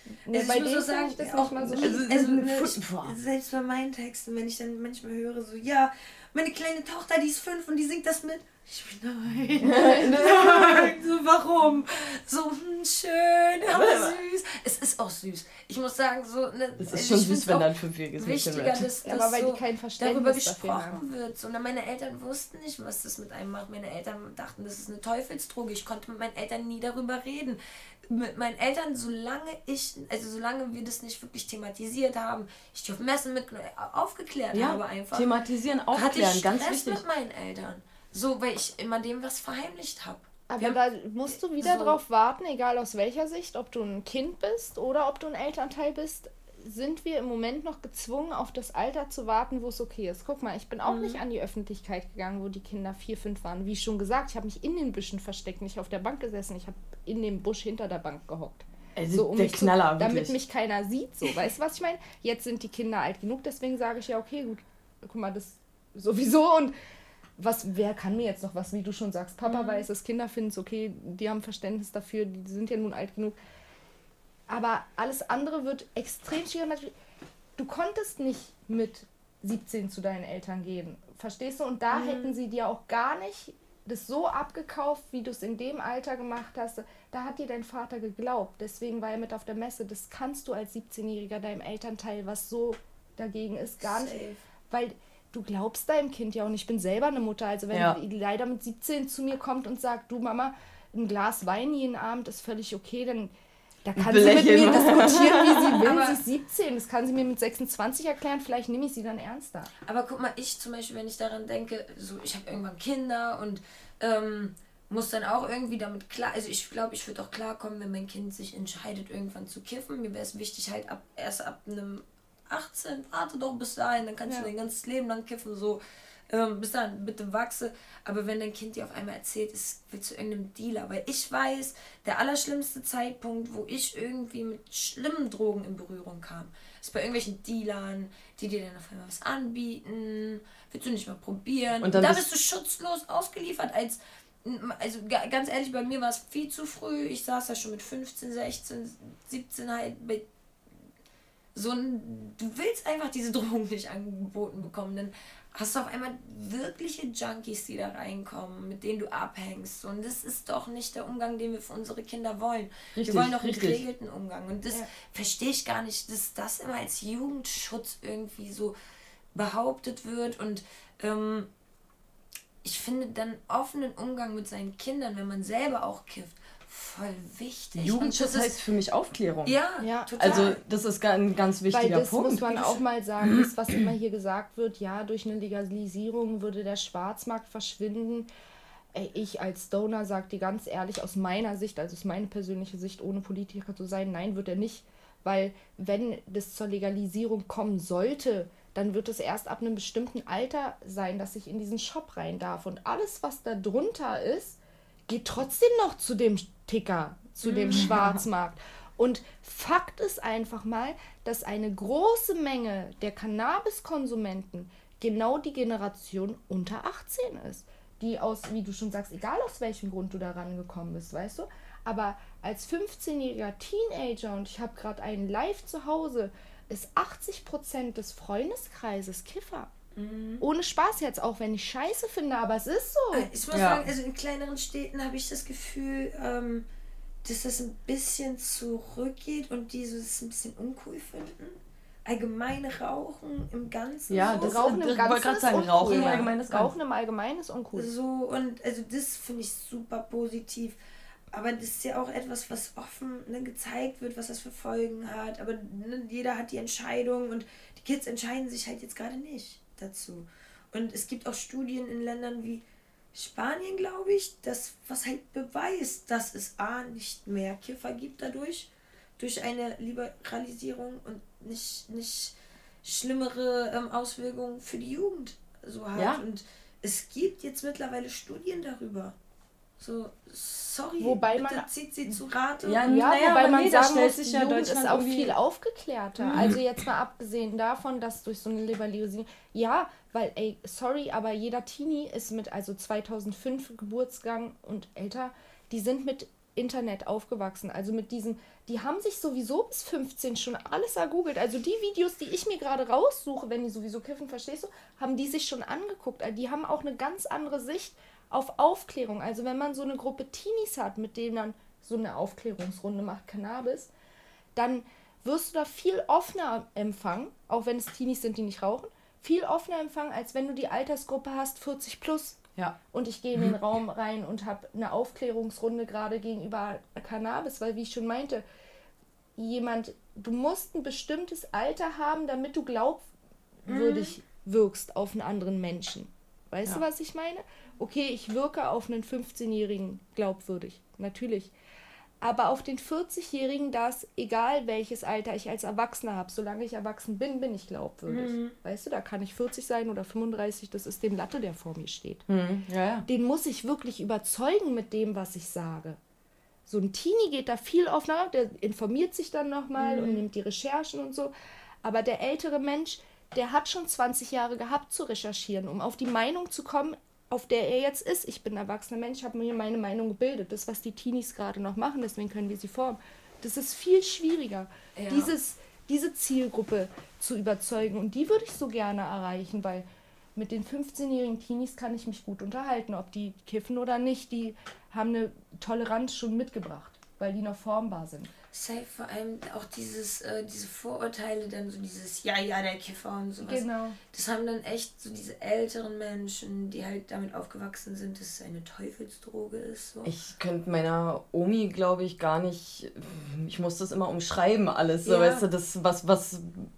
Nee, Also bei ich muss so sagen, das auch mal so also, schlimm. also, ne, selbst bei meinen Texten, wenn ich dann manchmal höre, so, ja, meine kleine Tochter, die ist fünf und die singt das mit. Ich bin nein, nein, so warum? So hm, schön, aber süß. Es ist auch süß. Ich muss sagen, so, ne, Es also ist schon ich süß, wenn auch da ein fünfjähriges Mädchen wichtiger, wird. dass, Ja, dass aber weil so die kein Verständnis darüber dafür haben. gesprochen wird. So, und meine Eltern wussten nicht, was das mit einem macht. Meine Eltern dachten, das ist eine Teufelsdroge. Ich konnte mit meinen Eltern nie darüber reden. Mit meinen Eltern, solange ich, also solange wir das nicht wirklich thematisiert haben, ich die auf Messen mit aufgeklärt Ja, habe einfach, thematisieren, hatte aufklären, ich ganz Stress wichtig. mit meinen Eltern. So, weil ich immer dem was verheimlicht habe. Aber da musst du wieder so- drauf warten, egal aus welcher Sicht, ob du ein Kind bist oder ob du ein Elternteil bist, sind wir im Moment noch gezwungen, auf das Alter zu warten, wo es okay ist. Guck mal, ich bin auch nicht an die Öffentlichkeit gegangen, wo die Kinder vier, fünf waren. Wie schon gesagt, ich habe mich in den Büschen versteckt, nicht auf der Bank gesessen, ich habe in dem Busch hinter der Bank gehockt. Also um der Knaller, zu, damit wirklich. mich keiner sieht. So, weißt du, was ich meine? Jetzt sind die Kinder alt genug, deswegen sage ich ja, okay, gut, guck mal, das sowieso und was, wer kann mir jetzt noch was, wie du schon sagst, Papa weiß es, Kinder finden es okay, die haben Verständnis dafür, die sind ja nun alt genug. Aber alles andere wird extrem schwierig. Du konntest nicht mit 17 zu deinen Eltern gehen. Verstehst du? Und da mhm. hätten sie dir auch gar nicht das so abgekauft, wie du es in dem Alter gemacht hast. Da hat dir dein Vater geglaubt. Deswegen war er mit auf der Messe. Das kannst du als 17-Jähriger deinem Elternteil, was so dagegen ist, gar nicht. Safe. Weil du glaubst deinem Kind ja und ich bin selber eine Mutter. Also wenn ja. die leider mit 17 zu mir kommt und sagt, du Mama, ein Glas Wein jeden Abend ist völlig okay, dann da kann sie mit mir diskutieren, wie sie will. Aber sie ist 17, das kann sie mir mit 26 erklären, vielleicht nehme ich sie dann ernster. Aber guck mal, ich zum Beispiel, wenn ich daran denke, so ich habe irgendwann Kinder und ähm, muss dann auch irgendwie damit klar, also ich glaube, ich würde auch klarkommen, wenn mein Kind sich entscheidet, irgendwann zu kiffen. Mir wäre es wichtig, halt ab erst ab einem 18, warte doch bis dahin, dann kannst ja. du dein ganzes Leben lang kiffen, so ähm, bis dann bitte wachse. Aber wenn dein Kind dir auf einmal erzählt, es will zu irgendeinem Dealer, weil ich weiß, der allerschlimmste Zeitpunkt, wo ich irgendwie mit schlimmen Drogen in Berührung kam, ist bei irgendwelchen Dealern, die dir dann auf einmal was anbieten, willst du nicht mal probieren. Und, dann da bist du schutzlos ausgeliefert als also ganz ehrlich, bei mir war es viel zu früh. Ich saß ja schon mit 15, 16, 17 halt bei so ein, du willst einfach diese Drohung nicht angeboten bekommen, dann hast du auf einmal wirkliche Junkies, die da reinkommen, mit denen du abhängst. Und das ist doch nicht der Umgang, den wir für unsere Kinder wollen. Richtig, wir wollen doch einen geregelten Umgang. Und das ja. verstehe ich gar nicht, dass das immer als Jugendschutz irgendwie so behauptet wird. Und ähm, ich finde dann offenen Umgang mit seinen Kindern, wenn man selber auch kifft, voll wichtig. Jugendschutz heißt für mich Aufklärung. Ja, ja total. Also das ist ein ganz wichtiger Weil das Punkt. muss man auch mal sagen, das, was immer hier gesagt wird, ja, durch eine Legalisierung würde der Schwarzmarkt verschwinden. Ich als Stoner sage dir ganz ehrlich, aus meiner Sicht, also aus meiner persönlichen Sicht, ohne Politiker zu sein, nein, wird er nicht. Weil wenn das zur Legalisierung kommen sollte, dann wird es erst ab einem bestimmten Alter sein, dass ich in diesen Shop rein darf. Und alles, was da drunter ist, geht trotzdem noch zu dem Ticker, zu dem mhm. Schwarzmarkt. Und Fakt ist einfach mal, dass eine große Menge der Cannabiskonsumenten genau die Generation unter 18 ist. Die aus, wie du schon sagst, egal aus welchem Grund du da rangekommen bist, weißt du? Aber als 15-jähriger Teenager, und ich habe gerade einen live zu Hause, ist 80% des Freundeskreises Kiffer. Mhm. Ohne Spaß jetzt, auch wenn ich scheiße finde, aber es ist so. Äh, ich muss ja. sagen, also in kleineren Städten habe ich das Gefühl, ähm, dass das ein bisschen zurückgeht und die so das ein bisschen uncool finden. Allgemeine Rauchen im Ganzen. Ja, das Rauchen im Ganzen. Ich sagen, Rauchen im Allgemeinen ist Rauchen im Allgemeinen ist uncool. So, und also das finde ich super positiv. Aber das ist ja auch etwas, was offen ne, gezeigt wird, was das für Folgen hat. Aber ne, jeder hat die Entscheidung und die Kids entscheiden sich halt jetzt gerade nicht dazu. Und es gibt auch Studien in Ländern wie Spanien, glaube ich, das, was halt beweist, dass es A nicht mehr Kiffer gibt dadurch, durch eine Liberalisierung und nicht, nicht schlimmere ähm, Auswirkungen für die Jugend so hat. Ja. Und es gibt jetzt mittlerweile Studien darüber. So, sorry, wobei man zieht sie zu Rate. Ja, ja naja, wobei man sagen muss, die Jugend ist auch viel aufgeklärter. Mhm. Also jetzt mal abgesehen davon, dass durch so eine Liberalisierung, ja, weil, ey, sorry, aber jeder Teenie ist mit, also 2005 Geburtsgang und älter, die sind mit Internet aufgewachsen. Also mit diesen, die haben sich sowieso bis 15 schon alles ergoogelt. Also die Videos, die ich mir gerade raussuche, wenn die sowieso kiffen, verstehst du, haben die sich schon angeguckt. Also die haben auch eine ganz andere Sicht auf Aufklärung. Also wenn man so eine Gruppe Teenies hat, mit denen dann so eine Aufklärungsrunde macht, Cannabis, dann wirst du da viel offener empfangen, auch wenn es Teenies sind, die nicht rauchen, viel offener empfangen, als wenn du die Altersgruppe hast, 40 plus. Ja. Und ich gehe in den Raum rein und habe eine Aufklärungsrunde gerade gegenüber Cannabis, weil wie ich schon meinte, jemand, du musst ein bestimmtes Alter haben, damit du glaubwürdig mhm. wirkst auf einen anderen Menschen. Weißt ja. du, was ich meine? Okay, ich wirke auf einen 15-Jährigen glaubwürdig, natürlich. Aber auf den 40-Jährigen, das, egal welches Alter ich als Erwachsener habe, solange ich erwachsen bin, bin ich glaubwürdig. Mhm. Weißt du, da kann ich 40 sein oder 35, das ist dem Latte, der vor mir steht. Mhm. Ja, ja. Den muss ich wirklich überzeugen mit dem, was ich sage. So ein Teenie geht da viel offener, der informiert sich dann nochmal mhm. und nimmt die Recherchen und so. Aber der ältere Mensch, der hat schon 20 Jahre gehabt zu recherchieren, um auf die Meinung zu kommen, auf der er jetzt ist. Ich bin ein erwachsener Mensch, habe mir meine Meinung gebildet. Das, was die Teenies gerade noch machen, deswegen können wir sie formen. Das ist viel schwieriger. Ja. Dieses, diese Zielgruppe zu überzeugen. Und die würde ich so gerne erreichen, weil mit den 15-jährigen Teenies kann ich mich gut unterhalten, ob die kiffen oder nicht. Die haben eine Toleranz schon mitgebracht, weil die noch formbar sind. Safe, vor allem auch dieses, äh, diese Vorurteile, dann so dieses Ja, ja, der Kiffer und sowas. Genau. Das haben dann echt so diese älteren Menschen, die halt damit aufgewachsen sind, dass es eine Teufelsdroge ist. So. Ich könnte meiner Omi, glaube ich, gar nicht. Ich muss das immer umschreiben, alles. So, Ja. weißt du, das, was, was.